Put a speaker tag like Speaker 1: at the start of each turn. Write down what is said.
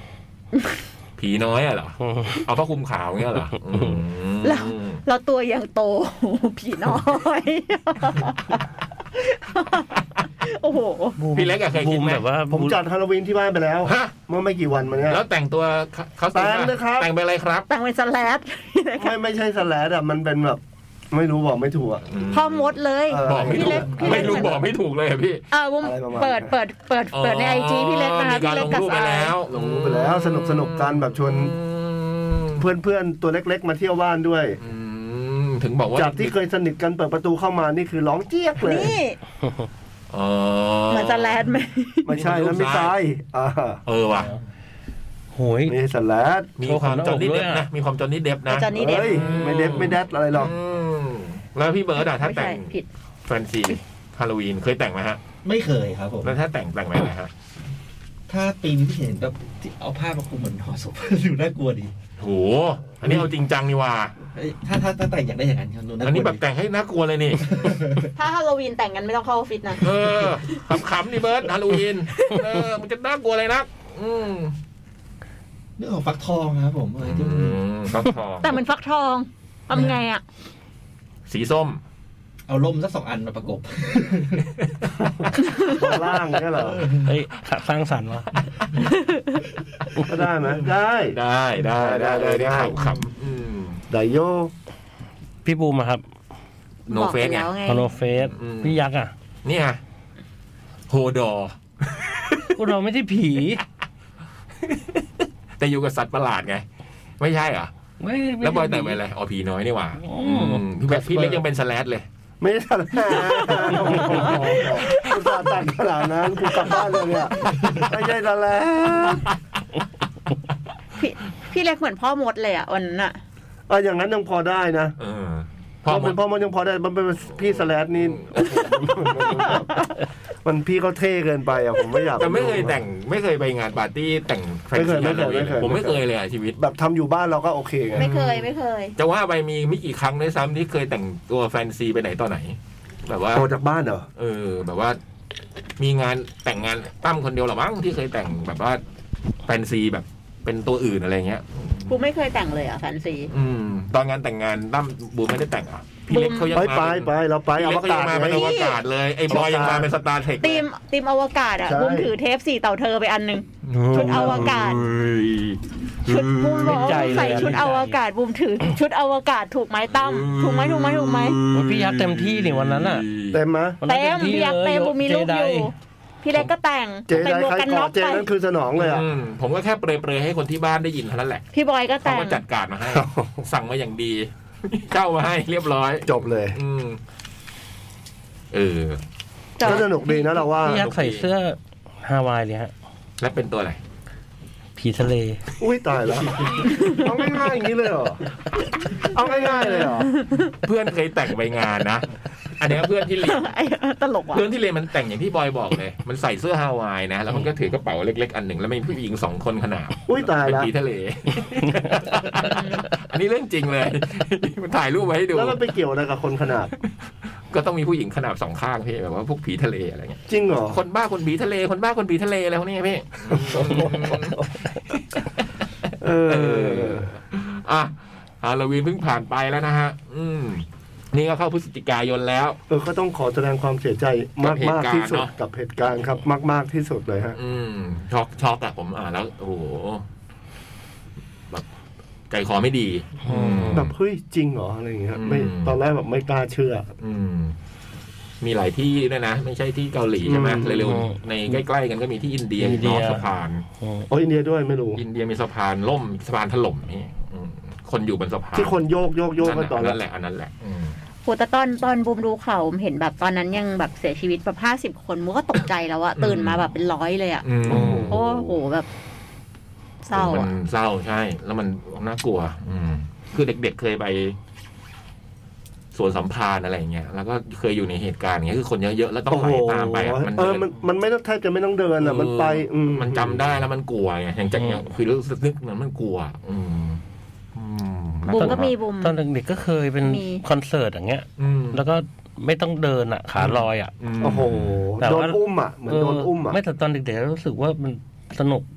Speaker 1: ผีน้อยอะเหรอ เอาผ้าคลุมขาวเงี้ยเหรออืม
Speaker 2: เราตัวอย่างโต ผีน้อย โอ้โห
Speaker 1: พี่เล็กอะเคย
Speaker 3: บู
Speaker 1: คิด
Speaker 3: ม
Speaker 1: ไหม
Speaker 3: แบบว่า
Speaker 4: ผมจัดฮาโลวีนที่บ้านไปแล้ว
Speaker 1: ฮะ
Speaker 4: เมื่อไม่กี่วันมาเนี้ย
Speaker 1: แล้วแต่งตัวเขา
Speaker 4: แต่งเลยครับ
Speaker 1: แต่งเป็นอะไรครับ
Speaker 2: แต่งเป็นสแลด
Speaker 4: ไม่ไม่ใช่สแลดอ่ะ มันเป็นแบบ ไม่รู้บอกไม่ถูกอ่ะ
Speaker 2: พ่อมดเลย
Speaker 4: เอ
Speaker 1: บอกไม่
Speaker 2: พี่
Speaker 1: ถู
Speaker 2: เล็
Speaker 1: ก
Speaker 2: ก
Speaker 1: ไม่รู้บอกไม่ถูกเลยอะพี่
Speaker 2: เออวง
Speaker 4: อะไรประมาณนั้น
Speaker 2: เปิดเปิดเปิดเปิดในไอจีพี่เล็กนะคะ
Speaker 1: มีกา
Speaker 2: พี่
Speaker 1: ร
Speaker 2: เล็
Speaker 1: ล
Speaker 2: ก
Speaker 1: ง
Speaker 2: กับ
Speaker 1: รูปไป
Speaker 2: สาย
Speaker 1: แล้ว
Speaker 4: ลงรูปไปแล้วสนุกสนุกกันแบบชวน
Speaker 1: อืม
Speaker 4: เพื่อนเพื่อนๆตัวเล็ก ๆ มาเที่ยวบ้านด้วย
Speaker 1: อืมถึงบอกว่า
Speaker 4: จากที่เคยสนิทกันเปิดประตูเข้ามานี่คือร้องเจี๊ยกเลย
Speaker 2: นี่
Speaker 1: อ๋อ
Speaker 2: เหมือนสแลดไหม
Speaker 4: ไม่ใช่แล้วไม่ใช่อ่า
Speaker 1: เออว่ะ
Speaker 3: โหย
Speaker 4: นี่สแลด
Speaker 1: มีความจอห์นนี่เด็บ
Speaker 3: โช
Speaker 1: นะ
Speaker 3: ว์ความหน้าอกด้วยอะ
Speaker 1: มีความจอห์นนี่เด็บนะ
Speaker 2: จอห์ นี่เด็ด
Speaker 4: เฮ้ยไม่เด็ดไม่แดดอะไรหรอก
Speaker 1: อืมแล้วพี่เบิร์ดอะถ้า
Speaker 2: ไม่
Speaker 1: แต่
Speaker 2: ใช่
Speaker 1: ง
Speaker 2: ผิด
Speaker 1: แฟนซีฮาโลวีนเคยแต่งไหมฮะ
Speaker 5: ไม่เคยครับผม
Speaker 1: แล้วถ้าแต่งแต่งไหมอะไรฮะ
Speaker 5: ถ้าปีนี้ที่เห็นแบบที่เอาผ้ามาคลุมเหมือนห่อศพ ดูน่ากลัวดี
Speaker 1: โหอันนี้เอาจริงจังนี่ว่ะ
Speaker 5: เอ้ยถ้าถ้าถ้าแต่งอยากได้อย่างนั้นครับดูน่ากลัว
Speaker 1: อันนี้แบบ
Speaker 5: ดี
Speaker 1: แต่งให้น่ากลัวเลยนี่
Speaker 2: ถ้าฮาโลวีนแต่งกันไม่ต้องเข้าออฟฟิศนะ
Speaker 1: เออขำๆนี่เบิร์ดฮาโลวีน เออ มันจะน่ากลัวเลยนัก อืม
Speaker 5: เรื่องของฟักทองครับผมอะไรที่มัน
Speaker 1: ฟักทอง
Speaker 2: แต่มันฟักทองทำไงอ่ะ
Speaker 1: สีส้ม
Speaker 5: เอาล่มสักสองอันมาประกบ
Speaker 4: ข้างล่างเนี่ยเหรอ
Speaker 3: เฮ้ยสร้างสรรค์วะ
Speaker 4: ก็ได้ไหมได้
Speaker 1: ได้ได้ได้ได้
Speaker 4: ได้
Speaker 1: ได้ขำๆอืม
Speaker 4: ไดโย
Speaker 3: พี่บูมอะครับ
Speaker 1: โน
Speaker 2: บอก
Speaker 1: เฟ
Speaker 2: ไป
Speaker 1: สไง
Speaker 2: แล้วไง
Speaker 3: ฮาโลเฟส
Speaker 1: อืม
Speaker 3: พี่ยักษ์อ่ะ
Speaker 1: เนี่ยโฮดอร์
Speaker 3: กูเราไม่ใช่ผี
Speaker 1: แต่อยู่กับสัตว์ประหลาดไง ไม่ใช่เหรอ
Speaker 3: ไม่ไม่
Speaker 1: แล้วบอยแต่งไปอะไรอ๋อผีน้อยนี่หว่า
Speaker 3: อื
Speaker 1: อื
Speaker 3: ม
Speaker 1: มพี่แบบพี่เล็กยังเป็นสแลดเลย
Speaker 4: ไม่ได้สแลดกูตาห์ตัดขนาดนั้นกูกลับบ้านเลยเนี่ยไม่ใช่สแลด
Speaker 2: พี่พี่เล็กเหมือนพ่อมดเลยอ่ะวันนั้นอ่ะ
Speaker 4: อ่ะอย่างนั้นยังพอได้นะ
Speaker 1: เออ
Speaker 4: พอเป็นพ่อมันยังพอได้ มันเป็นพี่สแลดนี่ มันพี่เขาเท่เกินไปอ่ะผมไม่อยาก
Speaker 1: แต่ไม่เคยแต่งไม่เคยไปงานปาร์ตี้แต่งแฟน
Speaker 4: ไม่เค
Speaker 1: ซี
Speaker 4: ยไม่
Speaker 1: ฮาโลวีน
Speaker 4: เคยไม่เคย
Speaker 1: ผมไม่เคยเลยอะชีวิต
Speaker 4: แบบทำอยู่บ้านเราก็โอเคไง
Speaker 2: ไม่เคยไม่เคย
Speaker 1: จะว่าไปมีไม่กี่ครั้งด้วยซ้ำที่เคยแต่งตัวแฟนซีไปไหนต่อไหน แบบว่า
Speaker 4: โตจากบ้านเหรอ
Speaker 1: เออ แบบว่า มีงานแต่งงานตั้มคนเดียวเหรอมั้งที่เคยแต่งแบบว่าแฟนซีแบบเป็นตัวอื่นอะไรเงี้ย
Speaker 2: กูไม่เคยแต่งเลยอ่ะแฟนซี
Speaker 1: อืม ตอนงานแต่งงานตั้มบูมไม่ได้แต่งเหรอ่ะพี่เล็กเขายัง
Speaker 4: ไป
Speaker 1: มา
Speaker 4: ไป
Speaker 1: เป็น
Speaker 4: ไปเราไป
Speaker 1: พี่
Speaker 4: อ
Speaker 1: เล็ก
Speaker 4: ว
Speaker 1: เขา
Speaker 4: กา
Speaker 1: ยั
Speaker 4: ศ
Speaker 1: งมาเป็น
Speaker 4: ไง
Speaker 1: อวกาศเลยไอ้บอยยังมาเป็นสตาร์เทค
Speaker 2: ตีมตีมอวกาศอ่ะ
Speaker 4: ใช่
Speaker 2: บุมถือเทปสี่เต่าเธอไปอันหนึง ชุดอวกาศ
Speaker 1: เฮ้ย
Speaker 2: ชุดบูมบอก
Speaker 3: วิจั
Speaker 2: ว่ายใส่
Speaker 3: เลยอะ
Speaker 2: ชุด
Speaker 3: วิ
Speaker 2: อ
Speaker 3: จั
Speaker 2: ย วกาศบูมถือ ชุดอวกาศถูกไหมตั้มถูกไหมถูกไหมถูกไหม
Speaker 3: โอ้ยพี่ยักษ์เต็มที่นี่วันนั้นน่ะ
Speaker 4: เต็มมะ
Speaker 3: วันนั้น
Speaker 2: เต็ม
Speaker 3: ที่
Speaker 2: พี่ยักษ์เต็ม
Speaker 3: ล
Speaker 2: บูมมีลูกอ
Speaker 3: เจได
Speaker 2: ยู่พี่เล็กก็แต่ง
Speaker 4: เจ๊
Speaker 2: แต่ง
Speaker 4: ได้
Speaker 2: หมวก
Speaker 4: ใคร
Speaker 2: กัน
Speaker 4: ก่
Speaker 2: น็
Speaker 4: อ
Speaker 2: อก
Speaker 4: เจ๊
Speaker 2: ไป
Speaker 4: นั่นคือสนองเลยอ่ะ
Speaker 1: อืมผมก็แค่เปรยๆให้คนที่บ้านได้ยินเท่านั้นแหละ
Speaker 2: พี่บอยก็
Speaker 1: เขา
Speaker 2: แต่ง
Speaker 1: ก็จัดการมาให้ สั่งมาอย่างดี เข้ามาให้เรียบร้อย
Speaker 4: จบเลย
Speaker 1: อืม เออ
Speaker 2: จบ
Speaker 4: ก็สนุกดีนะเราว่า
Speaker 3: พี่ยักษ์ใส่เสื้อฮาวายเลยฮะ
Speaker 1: แล้วเป็นตัวอะไร
Speaker 3: ผีทะเล
Speaker 4: อุ้ยตายแล้ว เอาง่ายๆอย่างนี้เลยเหรอ เอาง่ายๆเลยเหรอ
Speaker 1: เพื่อนเคยแต่งไปงานนะ อันเนี้ยเพื่อนที่เรียน
Speaker 2: ไอ้ตลกว่ะ
Speaker 1: เพื่อนที่เรียนมันแต่งอย่างที่บอยบอก เลย มันใส่เสื้อฮาวายนะ แล้วมันก็ถือกระเป๋าเล็ก ๆ อันหนึ่ง แล้วมีผู้หญิงสองคนขนาบ
Speaker 4: อุ้ยตาย
Speaker 1: เป็น
Speaker 4: แล้ว
Speaker 1: ผีทะเล อันนี้เรื่องจริงเลย มันถ่ายรูปไว้ให้ดู
Speaker 4: แล้วมันไปเกี่ยวอะไรกับคนขนาด
Speaker 1: ก็ต้องมีผู้หญิงขนาบสองข้างพี่แบบว่าพวกผีทะเลอะไรเงี้ย
Speaker 4: จริงเหรอ
Speaker 1: คนบ้าคนผีทะเล คนบ้าคนผีทะเลอะไรพวกนี้พี่
Speaker 4: เอ
Speaker 1: เอ
Speaker 4: อ
Speaker 1: อ อ่ะฮาโลวีนเพิ่งผ่านไปแล้วนะฮะ อืม นี่ก็เข้าพฤศจิกายนแล้ว
Speaker 4: เออก็ต้องขอแสดงความเสียใจมากมากๆที่สุดกับเหตุการณ์ครับ มากมากๆที่สุดเลยฮะ
Speaker 1: อืม ช็อกช็อกอะผมอ่านแล้ว โอ้โห แบบใจคอไม่ดี อืม
Speaker 4: แบบเฮ้ยจริงเหรออะไรอย่างเงี้ยไม่
Speaker 1: อืม
Speaker 4: ตอนแรกแบบไม่กล้าเชื่อ
Speaker 1: อืม มีหลายที่ด้วยนะ ไม่ใช่ที่เกาหลีใช่ไหม
Speaker 4: อืม
Speaker 1: เร็วๆในใกล้ๆกันก็มีที่อินเดีย
Speaker 3: อินเดีย
Speaker 1: นสะพาน
Speaker 3: อืม
Speaker 4: โอ้ยอินเดียด้วยไม่รู้
Speaker 1: อินเดียมีสะพานล่มสะพานถล่มนี่อืมคนอยู่บนสะพาน
Speaker 4: ที่คนโยกโยกโยกกันตอน
Speaker 1: นั่น
Speaker 4: แรก
Speaker 1: แหละอันนั้นแหละอืม
Speaker 2: โหแต่ตอนตอนบูมดูข่าวผมเห็นแบบตอนนั้นยังแบบเสียชีวิตแบบห้าสิบ50 คนมูก็ตกใจแล้วอะตื่นมาแบบเป็นร้อยเลยอะ
Speaker 1: อืม
Speaker 2: โอ้โหแบบเศร้า
Speaker 1: มั
Speaker 2: อะ
Speaker 1: นเศร้าใช่ แล้วมันน่ากลัว อืม คือเด็กๆเคยไปสวนสัมภารอะไรอย่างเงี้ย แล้วก็เคยอยู่ในเหตุการณ์อย่างเงี้ย คือคนเยอะๆ แล้วต้อง
Speaker 4: โอ้
Speaker 1: ไห
Speaker 4: โห
Speaker 1: ลตามไปอ่ะ
Speaker 4: เออ
Speaker 1: ดิ
Speaker 4: มันมันไม่ต้องแทบจะไม่ต้องเดินอ่ะ มันไปอืม
Speaker 1: มันจำได้แล้วมันกลัวไง อย่างจากเนี้ยคือรู้สึกนึกเหมือนมันกลัว อืม อืม
Speaker 2: บุม
Speaker 1: แล้ว
Speaker 2: ก็มีบุม
Speaker 3: ตอนเด็กๆก็เคยเป็น
Speaker 2: มี
Speaker 3: คอนเสิร์ตอย่างเงี้ย
Speaker 1: อืม
Speaker 3: แล้วก็ไม่ต้องเดินอ่ะ ขาลอยอ่ะ
Speaker 1: ม
Speaker 4: โอ้โห
Speaker 3: แต่
Speaker 4: โด
Speaker 3: ว่า
Speaker 4: นอุ้มอ่ะเหมือนโดนอุ้มอ่ะ
Speaker 3: ไม่แต่ตอนเด็กๆเรารู้สึกว่ามันสนุก